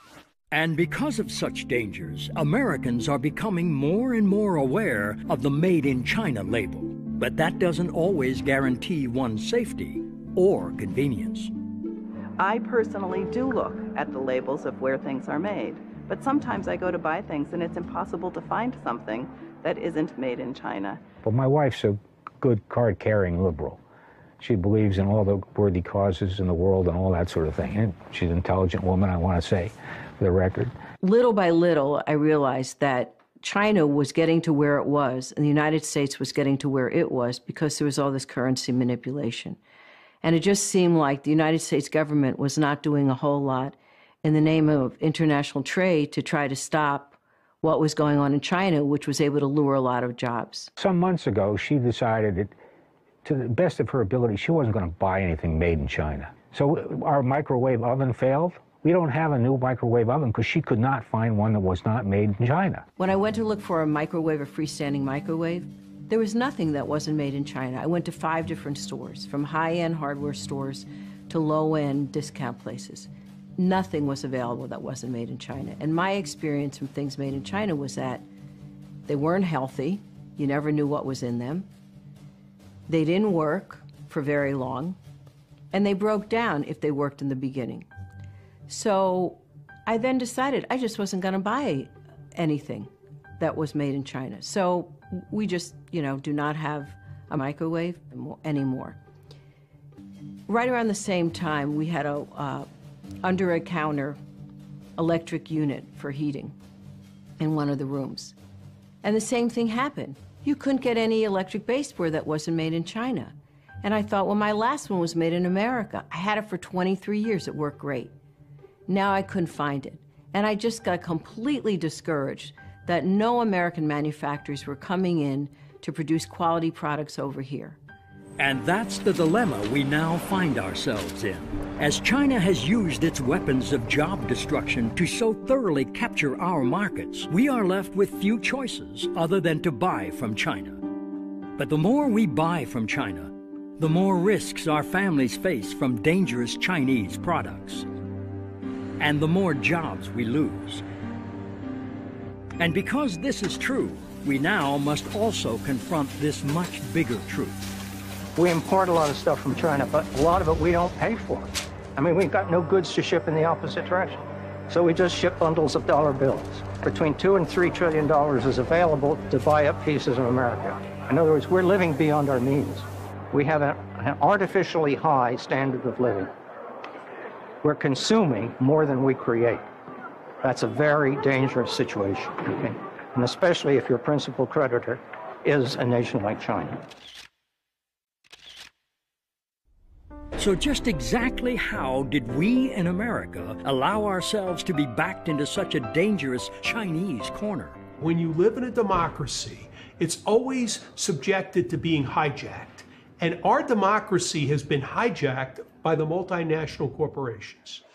And because of such dangers, Americans are becoming more and more aware of the Made in China label. But that doesn't always guarantee one's safety or convenience. I personally do look at the labels of where things are made. But sometimes I go to buy things and it's impossible to find something that isn't made in China. But my wife's a good card carrying liberal. She believes in all the worthy causes in the world and all that sort of thing. And she's an intelligent woman, I want to say, for the record. Little by little, I realized that China was getting to where it was, and the United States was getting to where it was because there was all this currency manipulation. And it just seemed like the United States government was not doing a whole lot in the name of international trade to try to stop what was going on in China, which was able to lure a lot of jobs. Some months ago, she decided that, to the best of her ability, she wasn't going to buy anything made in China. So our microwave oven failed. We don't have a new microwave oven because she could not find one that was not made in China. When I went to look for a microwave, a freestanding microwave, there was nothing that wasn't made in China. I went to five different stores, from high end hardware stores to low end discount places nothing was available that wasn't made in China. And my experience from things made in China was that they weren't healthy. You never knew what was in them. They didn't work for very long. And they broke down if they worked in the beginning. So I then decided I just wasn't going to buy anything that was made in China. So we just, you know, do not have a microwave anymore. Right around the same time, we had a, uh, under a counter electric unit for heating in one of the rooms. And the same thing happened. You couldn't get any electric baseboard that wasn't made in China. And I thought, well, my last one was made in America. I had it for 23 years. It worked great. Now I couldn't find it. And I just got completely discouraged that no American manufacturers were coming in to produce quality products over here. And that's the dilemma we now find ourselves in. As China has used its weapons of job destruction to so thoroughly capture our markets, we are left with few choices other than to buy from China. But the more we buy from China, the more risks our families face from dangerous Chinese products. And the more jobs we lose. And because this is true, we now must also confront this much bigger truth. We import a lot of stuff from China, but a lot of it we don't pay for. I mean, we've got no goods to ship in the opposite direction. So we just ship bundles of dollar bills. Between two and three trillion dollars is available to buy up pieces of America. In other words, we're living beyond our means. We have a, an artificially high standard of living. We're consuming more than we create. That's a very dangerous situation, okay? and especially if your principal creditor is a nation like China. So, just exactly how did we in America allow ourselves to be backed into such a dangerous Chinese corner? When you live in a democracy, it's always subjected to being hijacked. And our democracy has been hijacked by the multinational corporations.